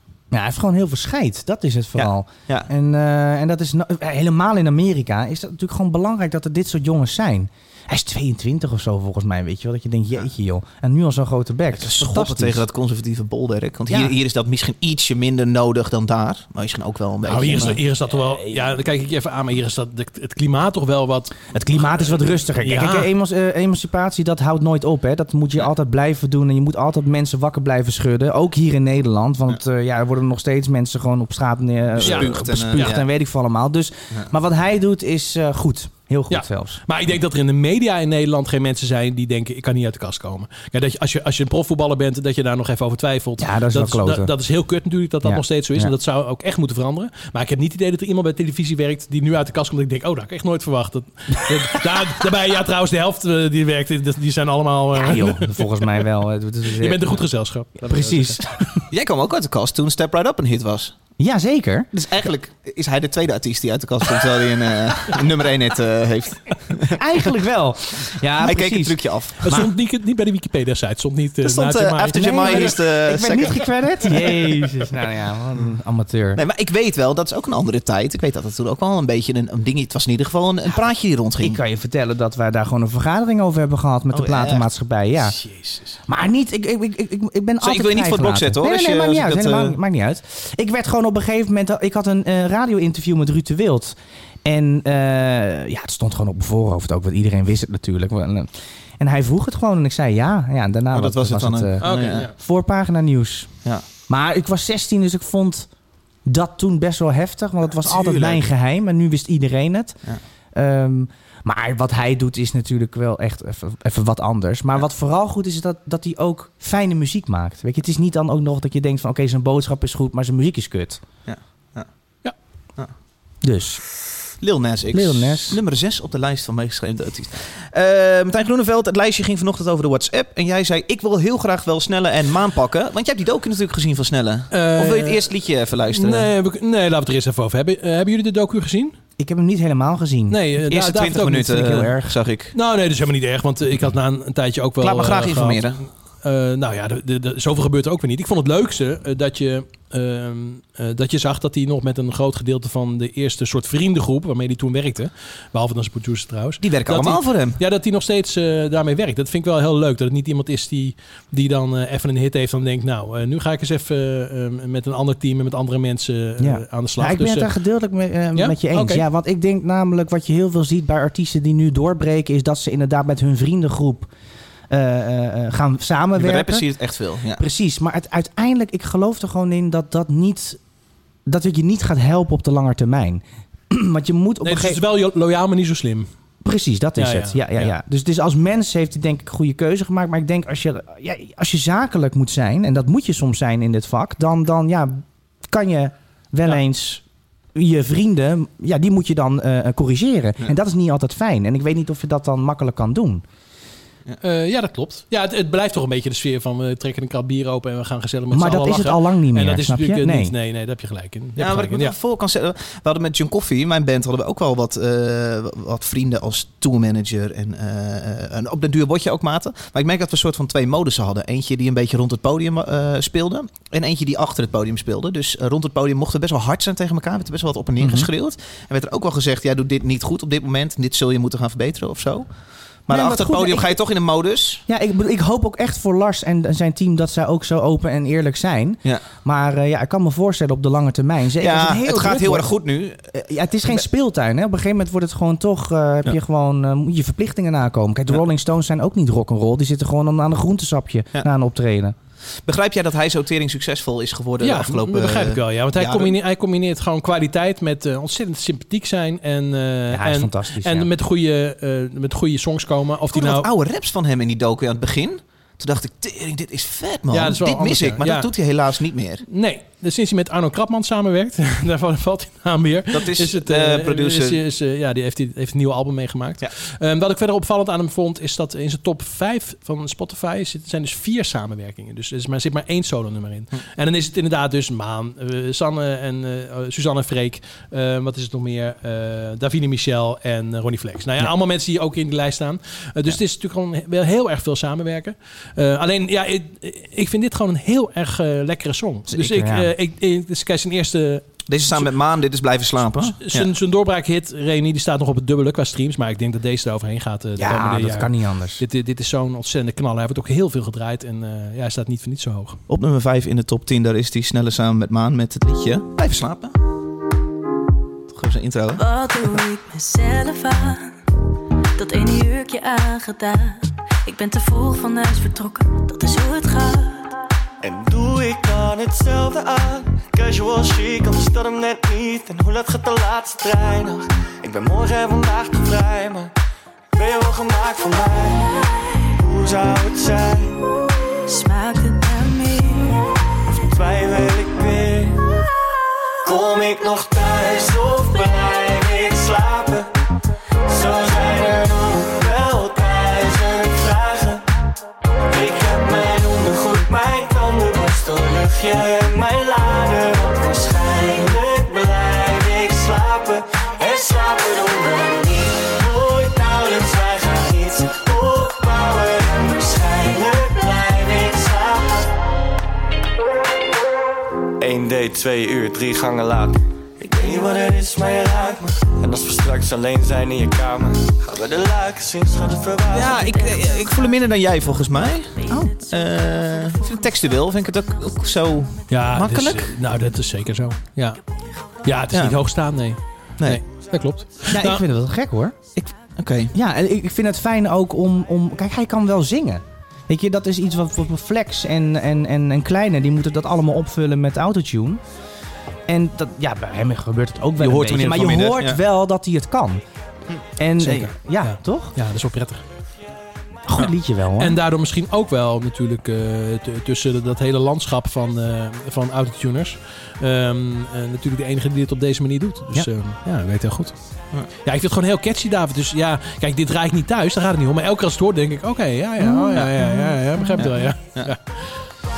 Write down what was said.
Ja, hij heeft gewoon heel veel scheid. Dat is het vooral. Ja. En, eh, en dat is no- helemaal in Amerika is dat natuurlijk gewoon belangrijk dat er dit soort jongens zijn. Hij is 22 of zo volgens mij, weet je wel. Dat je denkt, jeetje joh. En nu al zo'n grote bek. Dat is Schoppen fantastisch. tegen dat conservatieve bolwerk. Want Ja. hier, hier is dat misschien ietsje minder nodig dan daar. Maar misschien ook wel een eh, beetje. Nou, hier is, maar- hier is dat toch wel. Ja, dan kijk ik je even aan, maar hier is dat, de- het klimaat toch wel wat. Het klimaat is wat rustiger. Kijk, Ja. kijk, eman- eh, emancipatie, dat houdt nooit op. Hè. Dat moet je altijd blijven doen. En je moet altijd mensen wakker blijven schudden. Ook hier in Nederland. Want eh, ja, er worden nog steeds mensen gewoon op straat neer, Bespuugd bespuugd, en, bespuugd eh, ja. en weet ik veel allemaal. Dus, Maar wat hij doet is eh, goed. Heel goed Ja. zelfs. Maar ik denk dat er in de media in Nederland geen mensen zijn die denken: ik kan niet uit de kast komen. Kijk, dat je, als, je, als je een profvoetballer bent, dat je daar nog even over twijfelt. Ja, dat is wel kloten. dat, dat is heel kut natuurlijk dat dat Ja. nog steeds zo is. Ja. En dat zou ook echt moeten veranderen. Maar ik heb niet het idee dat er iemand bij televisie werkt die nu uit de kast komt. Ik denk: oh, dat had ik echt nooit verwacht. Dat, dat- daar, daarbij, ja, trouwens, de helft eh, die werkt, die, die zijn allemaal. eh, Ja, Ah, joh, volgens mij wel. Het is- eh, je bent een goed gezelschap. Precies. Jij kwam ook uit de kast toen Step Right Up een hit was. Ja, zeker. Dus eigenlijk is hij de tweede artiest die uit de kast komt, terwijl hij een, eh, een nummer 1 hit eh, heeft. Eigenlijk wel. Ja, hij keek een precies. trucje af. Het stond niet, niet bij de Wikipedia-site. Het stond niet. eh, Er stond Nacho eh, Mai. After Nee, Jamai maar is de ik ben second. niet gecredit. Jezus, nou ja, wat een amateur. Nee, maar ik weet wel, dat is ook een andere tijd. Ik weet dat het toen ook wel een beetje een, een dingetje... Het was in ieder geval een, een praatje hier rondging. Ik kan je vertellen dat wij daar gewoon een vergadering over hebben gehad met Oh, de platenmaatschappij. Ja. Jezus. Maar niet, ik, ik, ik, ik, ik ben altijd ik wil je niet voor het blok vrijgelaten. zetten, hoor, Nee, als je- nee, maakt niet als uit. ik dat, helemaal eh, maakt niet uit. Ik werd gewoon op een gegeven moment, ik had een eh, radio-interview met Ruud de Wild. En eh, ja, het stond gewoon op mijn voorhoofd ook, want iedereen wist het natuurlijk. En, en hij vroeg het gewoon en ik zei ja. ja en daarna Oh, dat was het dan, hè? eh, Oké, Ja. ja. voorpagina nieuws. Ja. Maar ik was 16, dus ik vond dat toen best wel heftig. Want het was altijd Tuurlijk. mijn geheim. En nu wist iedereen het. Ja. Ehm, maar wat hij doet is natuurlijk wel echt even- even wat anders. Maar wat vooral goed is, is dat, dat hij ook fijne muziek maakt. Weet je, het is niet dan ook nog dat je denkt van... oké, zijn boodschap is goed, maar zijn muziek is kut. Ja, ja. Ja. Ja. Dus, Lil Nas X. Lil Nas. Nummer 6 op de lijst van meegeschreven artiest. Eh Martijn Groeneveld, het lijstje ging vanochtend over de WhatsApp. En jij zei, ik wil heel graag wel Snelle en Maan pakken. Want jij hebt die docu natuurlijk gezien van Snelle. Eh, of wil je het eerst liedje even luisteren? Nee, we- nee, laten we het er eerst even over hebben. Eh, hebben jullie de docu gezien? ik heb hem niet helemaal gezien. Nee, eh, nou, Eerste David ook 20 niet. minuten Vind ik heel erg. eh, zag ik. Nou, nee, dat is helemaal niet erg. Want eh, ik had na een, een tijdje ook wel... Laat me eh, graag gehad. informeren. Eh, nou ja, de, de, de- zoveel gebeurt er ook weer niet. Ik vond het leukste eh, dat je... eh, ehm, eh, dat je zag dat hij nog met een groot gedeelte van de eerste soort vriendengroep waarmee hij toen werkte, behalve dan zijn producer trouwens. Die werken dat allemaal hij- voor hem. Ja, dat hij nog steeds eh, daarmee werkt. Dat vind ik wel heel leuk. Dat het niet iemand is die, die dan eh, even een hit heeft en denkt, nou, eh, nu ga ik eens even eh, met een ander team en met andere mensen eh, Ja. aan de slag. Ja, ik ben Dus, het eh, daar gedeeltelijk mee, eh, ja? met je eens. Oké. Ja, want ik denk namelijk wat je heel veel ziet bij artiesten die nu doorbreken, is dat ze inderdaad met hun vriendengroep eh, eh, eh, gaan Bij rappers samenwerken. zie je het echt veel. Ja. Precies, maar het, uiteindelijk, ik geloof er gewoon in dat dat niet, dat het je niet gaat helpen op de lange termijn. Want je moet op nee, een dus het gegeven is wel jo- loyaal, maar niet zo slim. Precies, dat is Ja, ja, het. Ja, ja, ja. ja. Dus, dus als mens heeft hij denk ik goede keuze gemaakt. Maar ik denk als je, ja, als je zakelijk moet zijn, en dat moet je soms zijn in dit vak, dan, dan ja, kan je wel eens je vrienden, ja, die moet je dan eh, corrigeren. En dat is niet altijd fijn. En ik weet niet of je dat dan makkelijk kan doen. Eh, ja, dat klopt. Ja, het, het blijft toch een beetje de sfeer van we trekken een krat bier open en we gaan gezellig met Maar z'n dat allen is het lachen. al lang niet meer, En dat is snap je? natuurlijk eh, Nee. niet. Nee, nee, daar heb je gelijk in. Daar heb je Ja, wat gelijk ik in, me nog voor kan stellen. We hadden met John Coffee, mijn band, hadden we ook wel wat, eh, wat vrienden als tourmanager. En, eh, en op den duur word je ook maten. Maar ik merk dat we een soort van twee modussen hadden. Eentje die een beetje rond het podium eh, speelde. En eentje die achter het podium speelde. Dus eh, rond het podium mochten we best wel hard zijn tegen elkaar. Werd er best wel wat op en neer Mhm. geschreeuwd. En werd er ook wel gezegd, jij doet dit niet goed op dit moment. Dit zul je moeten gaan verbeteren of zo. Maar maar achter het goed, podium ik- ga je toch in een modus. Ja, ik, bedoel, ik hoop ook echt voor Lars en zijn team dat zij ook zo open en eerlijk zijn. Ja. Maar eh, ja, ik kan me voorstellen op de lange termijn. Zeker als Ja, heel het gaat druk heel wordt. erg goed nu. Eh, Ja, het is geen speeltuin. Hè? Op een gegeven moment wordt het gewoon toch. eh, heb Ja. je gewoon. eh, moet je verplichtingen nakomen. Kijk, de Rolling Stones zijn ook niet rock'n'roll. Die zitten gewoon om- aan een groentesapje Ja. na een optreden. Begrijp jij dat hij zo tering succesvol is geworden de afgelopen dat begrijp eh, ik wel. Ja, want hij, jaren? combine- hij combineert gewoon kwaliteit met eh, ontzettend sympathiek zijn. En, eh, Ja, hij is en, fantastisch. en ja. met, goede, eh, met goede songs komen. Of Ik die hoorde nou... wat oude raps van hem in die docu aan het begin. Toen dacht ik, tering, dit is vet man. Ja, dat is wel dit mis anders, ja. ik, maar Ja. dat doet hij helaas niet meer. Nee, dus sinds hij met Arno Krapman samenwerkt, daarvan valt hij naam weer. Dat is, eh, eh, producer. is- is, eh, ja, die heeft, die heeft een nieuw album meegemaakt. Ja. Ehm, wat ik verder opvallend aan hem vond, is dat in zijn top 5 van Spotify zit, zijn dus vier samenwerkingen. Dus er is maar, zit maar één solo nummer in. En dan is het inderdaad dus Maan, eh, Sanne en eh, Suzanne Freek. eh, wat is het nog meer? Eh, Davine Michel en eh, Ronnie Flex. Nou ja, allemaal mensen die ook in de lijst staan. Eh, dus het is natuurlijk gewoon wel heel erg veel samenwerken. Eh, alleen, ja, ik, ik vind dit gewoon een heel erg eh, lekkere song. dus Zeker, ik, ja. eh, ik, ik, dus kijk, zijn eerste Deze is samen met Maan, dit is blijven slapen. zijn, Ja. zijn doorbraakhit, Remy, die staat nog op het dubbele qua streams. Maar ik denk dat deze eroverheen gaat. eh, de ja, komende dat jaren. kan niet anders. Dit, dit, dit is zo'n ontzettende knal. Hij wordt ook heel veel gedraaid. En eh, ja, hij staat niet voor niet zo hoog. Op nummer 5 in de top 10, daar is hij sneller samen met Maan met het liedje Blijven slapen. Toch even zijn intro. hè? Wat doe ik mezelf aan? Dat ene jurkje aangedaan. Ik ben te vroeg van huis vertrokken, dat is hoe het gaat. En doe ik dan hetzelfde aan? Casual chic, anders dat hem net niet. En hoe laat gaat de laatste trein nog? Ik ben morgen en vandaag te vrij, maar ben je wel gemaakt voor mij? Hoe zou het zijn? Smaakt het naar meer? Twijfel ik weer? Kom ik nog thuis of blijf ik slapen? Zo zijn er nog wel duizend vragen. Ik heb mijn ondergoed, mijn tandenborstel, luchtje en mijn lader. Want waarschijnlijk blijf ik slapen. En slapen doen we niet, nooit nauwelijks. Wij gaan iets opbouwen. En waarschijnlijk blijf ik slapen. 1 date, 2 uur, drie gangen later. Ik weet niet wat het is, maar je raakt me. En als we straks alleen zijn in je kamer, gaan we de luiken zien, gaat het verwazen. Ja, ik, eh, ik voel hem minder dan jij volgens mij. Eh, ik vind het textueel, vind ik het ook, ook zo... Ja, het is, Makkelijk? nou, dat is zeker zo. Ja, ja het is Ja. niet hoogstaand, nee. Nee, Nee. Dat klopt. Ja, Nou, ik vind het wel gek hoor. oké. Ja, en ik ik vind het fijn ook om, om. Kijk, hij kan wel zingen. Weet je, dat is iets wat voor Flex en, en, en, en Kleine, die moeten dat allemaal opvullen met autotune. En dat, ja, bij hem gebeurt het ook wel Je een hoort beetje, wanneer maar het je van hoort minder, ja. wel dat hij het kan. En, Hm. Zeker. Ja, Ja. toch? Ja, dat is wel prettig. Goed liedje wel hoor. En daardoor misschien ook wel natuurlijk eh, t- tussen dat hele landschap van, eh van autotuners. Ehm, eh, natuurlijk de enige die dit op deze manier doet. Dus Ja. ja, ja ik weet heel goed. Ja. Ja. ik vind het gewoon heel catchy, David. Dus ja, kijk, dit draai ik niet thuis, daar gaat het niet om. Maar elke keer als het hoort, denk ik, oké, ja, ja, oh, ja, ja, ja, ja, begrijp het wel, ja.